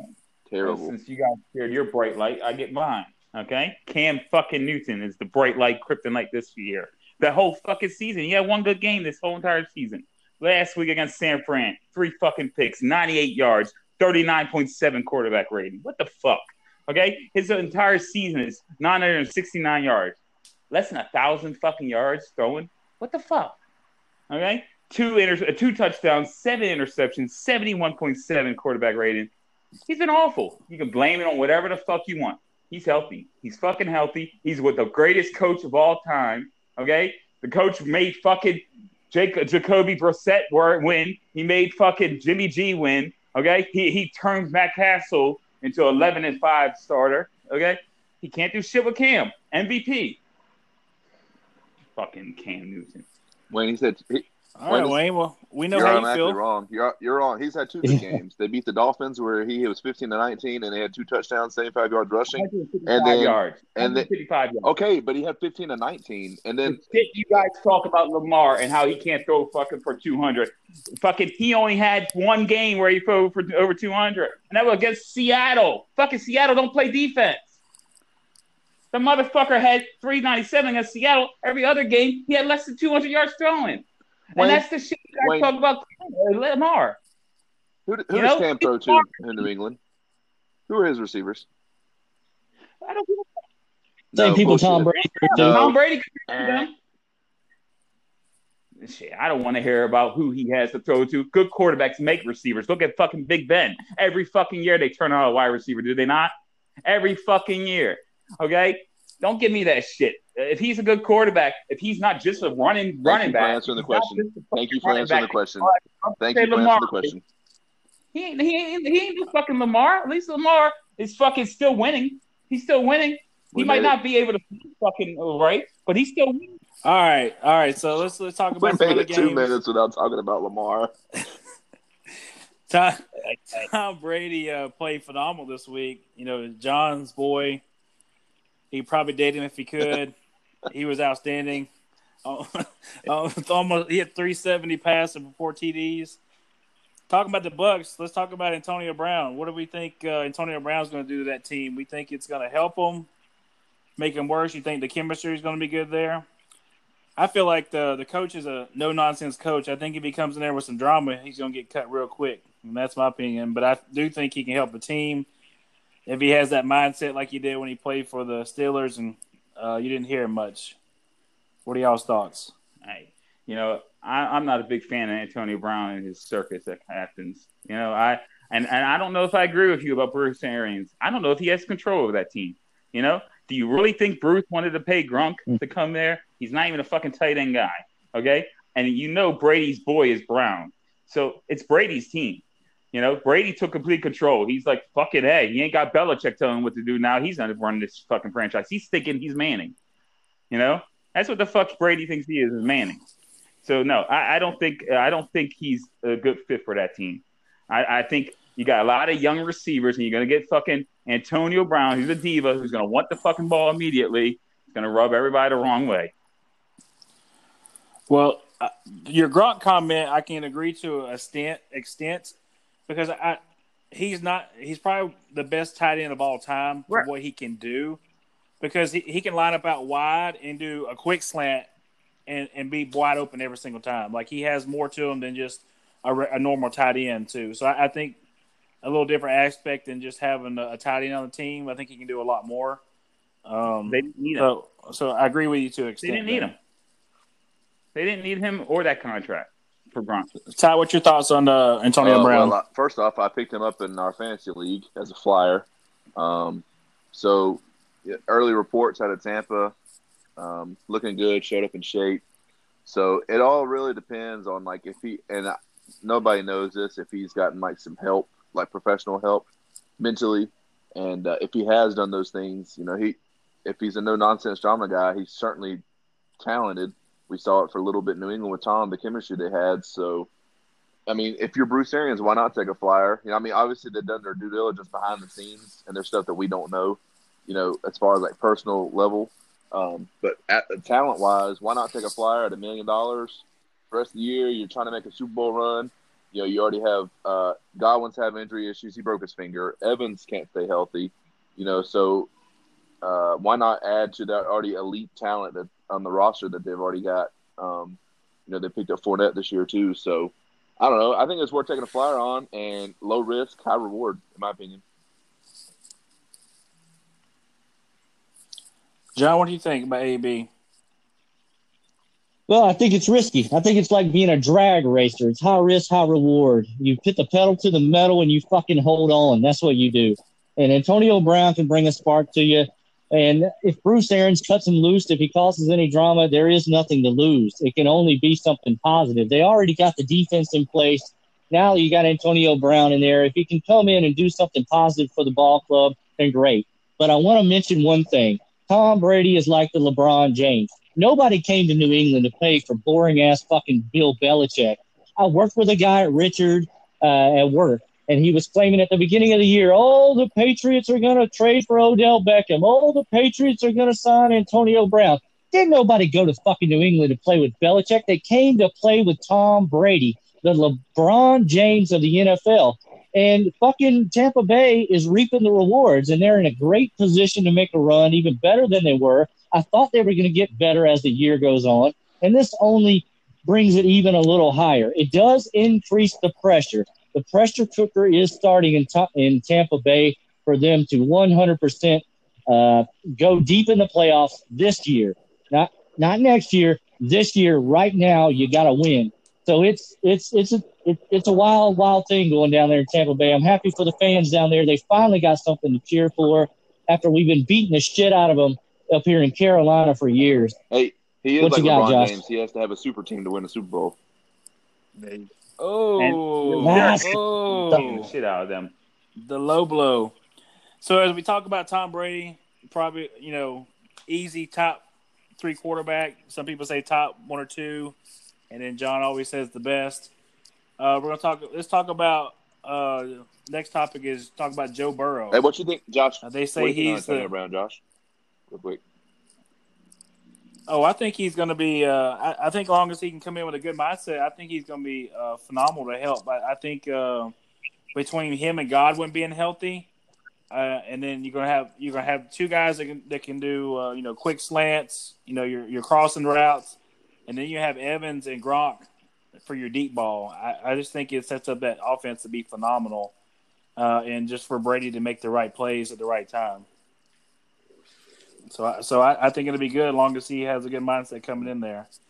terrible. Since you guys shared your bright light, I get mine. Okay, Cam fucking Newton is the bright light kryptonite this year. The whole fucking season. He had one good game this whole entire season. Last week against San Fran, three fucking picks, 98 yards, 39.7 quarterback rating. What the fuck? Okay, his entire season is 969 yards, less than a thousand fucking yards throwing. What the fuck? Okay, two inter- uh, two touchdowns, seven interceptions, 71.7 quarterback rating. He's been awful. You can blame it on whatever the fuck you want. He's healthy. He's fucking healthy. He's with the greatest coach of all time. Okay, the coach made fucking Jake, Jacoby Brissett win. He made fucking Jimmy G win. Okay, he he turned Matt Cassel into 11 and five starter. Okay, he can't do shit with Cam MVP. Fucking Cam Newton. Wayne, he said All right, When- Wayne. Well, we know you're how you feel. wrong. You're you're wrong. He's had two good games. They beat the Dolphins where he was fifteen to nineteen, and they had two touchdowns, seventy-five yards rushing. And then- yards. and then- 155 yards. Okay, but he had fifteen to nineteen, and then the you guys talk about Lamar and how he can't throw fucking for 200. Fucking, he only had one game where he threw for over 200, and that was against Seattle. Fucking Seattle don't play defense. The motherfucker had 397 against Seattle. Every other game, he had less than 200 yards throwing. Wayne- and that's the shit you guys Wayne- talk about Lamar. who, who You does know, Cam throw to in New England? Who are his receivers? I don't give a Same No, people bullshit. Tom Brady. threw to. No. Tom Brady could. Shit, I don't want to hear about who he has to throw to. Good quarterbacks make receivers. Look at fucking Big Ben. Every fucking year they turn out a wide receiver, do they not? Every fucking year. Okay? Don't give me that shit. If he's a good quarterback, if he's not just a running running you for back, answering the question. Thank you for running answering the question. Thank you for Lamar. answering the question. He ain't, he ain't, he ain't just fucking Lamar. At least Lamar is fucking still winning. He's still winning. He We might made it. not be able to fucking right, but he's still winning. All right, all right. So let's let's talk We about some made other it two games. minutes without talking about Lamar. Tom, Tom Brady uh, played phenomenal this week. You know, John's boy. He probably date him if he could. he was outstanding. Oh, oh, almost he had 370 passing for four TDs. Talking about the Bucs, let's talk about Antonio Brown. What do we think uh, Antonio Brown's going to do to that team? We think it's going to help them, make them worse. You think the chemistry is going to be good there? I feel like the the coach is a no nonsense coach. I think if he comes in there with some drama, he's going to get cut real quick. And that's my opinion. But I do think he can help the team if he has that mindset like he did when he played for the Steelers, and uh, you didn't hear much. What are y'all's thoughts? Hey, you know, I, am not a big fan of Antonio Brown and his circus that happens. You know, I and, and I don't know if I agree with you about Bruce Arians. I don't know if he has control over that team. You know, do you really think Bruce wanted to pay Gronk hmm. to come there? He's not even a fucking tight end guy. Okay, and you know Brady's boy is Brown, so it's Brady's team. You know, Brady took complete control. He's like, fucking hey, he ain't got Belichick telling him what to do now. He's not running this fucking franchise. He's thinking he's Manning. You know, that's what the fuck Brady thinks he is, is Manning. So no, I, I don't think I don't think he's a good fit for that team. I, I think you got a lot of young receivers, and you're gonna get fucking Antonio Brown, who's a diva, who's gonna want the fucking ball immediately. He's gonna rub everybody the wrong way. Well, uh, your Gronk comment, I can agree to a extent, extent because I he's not he's probably the best tight end of all time for right. what he can do because he, he can line up out wide and do a quick slant and, and be wide open every single time. Like he has more to him than just a, a normal tight end too. So I, I, think a little different aspect than just having a, a, tight end on the team. I think he can do a lot more. Um, they didn't need so, him. So I agree with you to extent. They didn't need him. They didn't need him or that contract for Gronk. Ty, what's your thoughts on uh, Antonio uh, Brown? Well, first off, I picked him up in our fantasy league as a flyer. Um, so early reports out of Tampa, um, looking good, showed up in shape. So it all really depends on like if he and I, nobody knows this if he's gotten like some help, like professional help, mentally, and uh, if he has done those things, you know, he if he's a no nonsense drama guy, he's certainly talented. We saw it for a little bit in New England with Tom, the chemistry they had. So, I mean, if you're Bruce Arians, why not take a flyer? You know, I mean, obviously they've done their due diligence behind the scenes, and there's stuff that we don't know. You know, as far as like personal level. Um, but at talent wise, why not take a flyer at a million dollars? The rest of the year, you're trying to make a Super Bowl run. You know, you already have uh, Godwin's have injury issues. He broke his finger. Evans can't stay healthy. You know, so uh, why not add to that already elite talent that on the roster that they've already got? Um, you know, they picked up Fournette this year too. So I don't know. I think it's worth taking a flyer on and low risk, high reward, in my opinion. John, what do you think about AB? Well, I think it's risky. I think it's like being a drag racer. It's high risk, high reward. You put the pedal to the metal and you fucking hold on. That's what you do. And Antonio Brown can bring a spark to you. And if Bruce Arians cuts him loose, if he causes any drama, there is nothing to lose. It can only be something positive. They already got the defense in place. Now you got Antonio Brown in there. If he can come in and do something positive for the ball club, then great. But I want to mention one thing. Tom Brady is like the LeBron James. Nobody came to New England to pay for boring ass fucking Bill Belichick. I worked with a guy Richard uh, at work, and he was claiming at the beginning of the year, oh, the Patriots are going to trade for Odell Beckham. Oh, the Patriots are going to sign Antonio Brown. Didn't nobody go to fucking New England to play with Belichick? They came to play with Tom Brady, the LeBron James of the NFL. And fucking Tampa Bay is reaping the rewards, and they're in a great position to make a run, even better than they were. I thought they were going to get better as the year goes on, and this only brings it even a little higher. It does increase the pressure. The pressure cooker is starting in, t- in Tampa Bay for them to 100% uh, go deep in the playoffs this year. Not not next year. This year, right now, you got to win. So it's it's it's a it, it's a wild wild thing going down there in Tampa Bay. I'm happy for the fans down there. They finally got something to cheer for after we've been beating the shit out of them up here in Carolina for years. Hey, he is what like LeBron got, James. He has to have a super team to win a Super Bowl. Oh, and, oh, shit out of them. The low blow. So as we talk about Tom Brady, probably you know easy top three quarterback. Some people say top one or two and then John always says the best. Uh, we're gonna talk. Let's talk about. Uh, next topic is talk about Joe Burrow. Hey, what you think, Josh? Uh, they say he's the around Josh. Real quick. Oh, I think he's going to be. Uh, I, I, think as long as he can come in with a good mindset, I think he's going to be uh, phenomenal to help. I, I think uh, between him and Godwin being healthy, uh, and then you're gonna have you're gonna have two guys that can that can do uh, you know quick slants, you know your your crossing routes, and then you have Evans and Gronk for your deep ball. I, I just think it sets up that offense to be phenomenal, uh, and just for Brady to make the right plays at the right time. So, I, so I, I think it'll be good as long as he has a good mindset coming in there.